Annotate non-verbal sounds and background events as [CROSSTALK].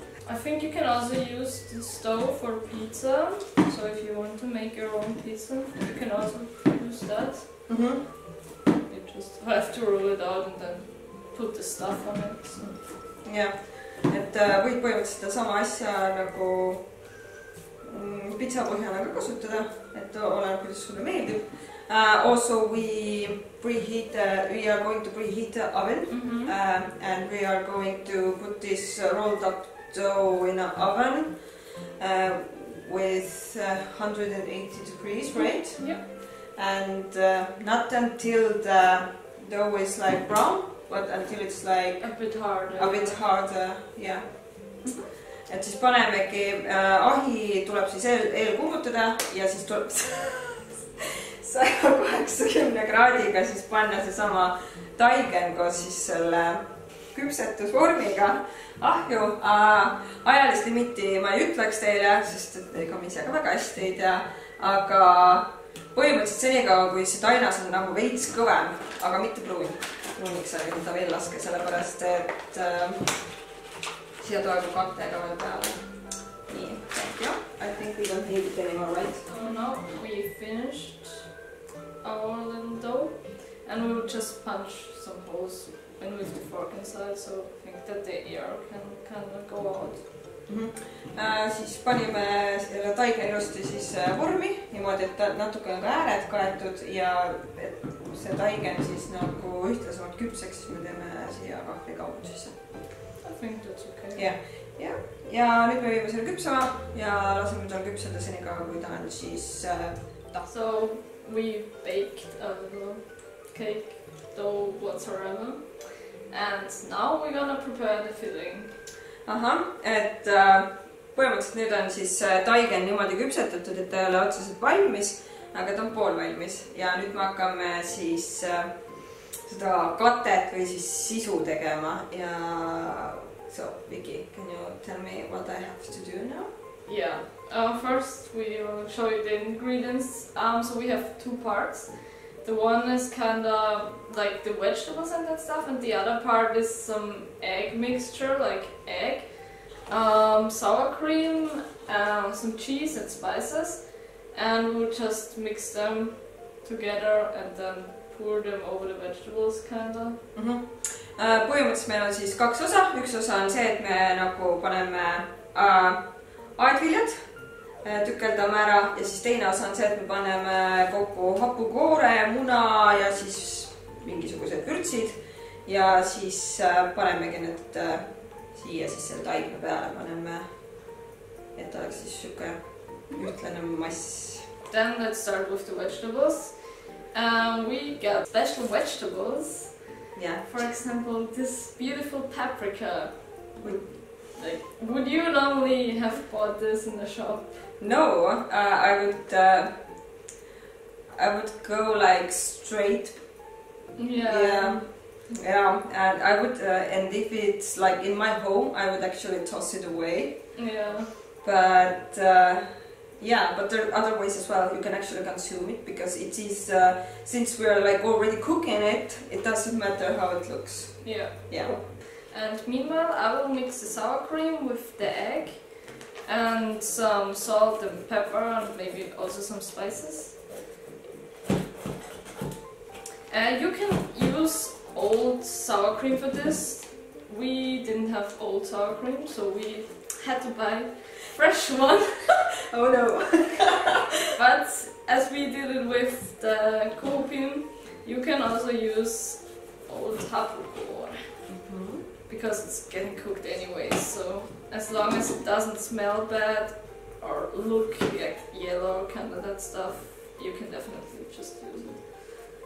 I think you can also use the stove for pizza. So if you want to make your own pizza, you can also use that. Mm -hmm. You just have to roll it out and then put the stuff on it. So. jah, et äh, võid põhimõtteliselt sedasama asja nagu mm, pitsa põhjana ka kasutada, et oleneb, kuidas sulle meeldib uh,. Also we preheat uh,, we are going to preheat the oven Mm -hmm. uh, and we are going to put this uh, rolled up dough in an oven uh, with uh, 180 degrees, right? Yeah. And uh, not until the dough is like brown, but until it's like A bit harder. a bit harder, jah. et siis panemegi äh,, ahi tuleb siis eel, eelkuumutada ja siis tuleb [LAUGHS] saja kaheksakümne kraadiga siis panna seesama taigen koos siis selle küpsetusvormiga ahju ajalist limiiti ma ei ütleks teile, sest et ega ma ise ka väga hästi ei tea, aga põhimõtteliselt senikaua, kui see tainas on nagu veits kõvem, aga mitte pruun. pruuniks ärge teda veel laske, sellepärast et äh, siia tuleb ju kate ka veel peale. nii, thank you. I think we don't need it anymore, right? So now we finished our little dough and we will just punch some holes and with the fork inside so I think that the air can kind of go out. Mm -hmm. äh, siis panime selle taige ilusti siis äh, vormi niimoodi, et natuke on ka ääred kaetud ja et see taigen siis nagu ühtlasemalt küpseks, siis me teeme siia kahvli kaudu sisse. I think that's okay. jah, jah, ja nüüd me viime selle küpsema ja laseme tal küpseda senikaua, kui ta on siis äh, So we baked a cake dough whatsoever and now we're gonna prepare the filling. ahah, et äh, põhimõtteliselt nüüd on siis äh, taigen niimoodi küpsetatud, et ta ei ole otseselt valmis, aga ta on poolvalmis ja nüüd me hakkame siis äh, seda katet või siis sisu tegema ja so Viki, can you tell me what I have to do now? Yeah. Uh, first, we will show you the ingredients. Um, so we have two parts. The one is kind of like the vegetables and that stuff, and the other part is some egg mixture, like egg, um, sour cream, um, some cheese and spices, and we'll just mix them together and then pour them over the vegetables, kind of. mm. -hmm. põhimõtteliselt meil on siis kaks osa, üks osa on see, et me nagu paneme äh, aedviljad äh, tükeldame ära ja siis teine osa on see, et me paneme kokku hapukoore, muna ja siis mingisugused vürtsid ja siis äh, panemegi need äh, siia siis selle taigna peale paneme, et oleks siis sihuke ühtlane mass. Then let's start with the vegetables. Um, we got special vegetables. jah, For example, this beautiful paprika. Would, like, would you normally have bought this in the shop? no uh,, I would uh,, I would go like straight Yeah. Yeah, Yeah, and I would, uh, and if it's like in my home, I would actually toss it away. Yeah. But uh, Yeah, but there are other ways as well. You can actually consume it because it is uh, since we are like already cooking it, it doesn't matter how it looks. Yeah. Yeah. And meanwhile, I will mix the sour cream with the egg and some salt and pepper and maybe also some spices. And you can use old sour cream for this. We didn't have old sour cream, so we had to buy fresh [LAUGHS] one. [LAUGHS] Oh no. [LAUGHS] but as we did it with the copium, you can also use old hapukor because it's getting cooked anyway. So as long as it doesn't smell bad or look like yellow, kind of that stuff, you can definitely just use it.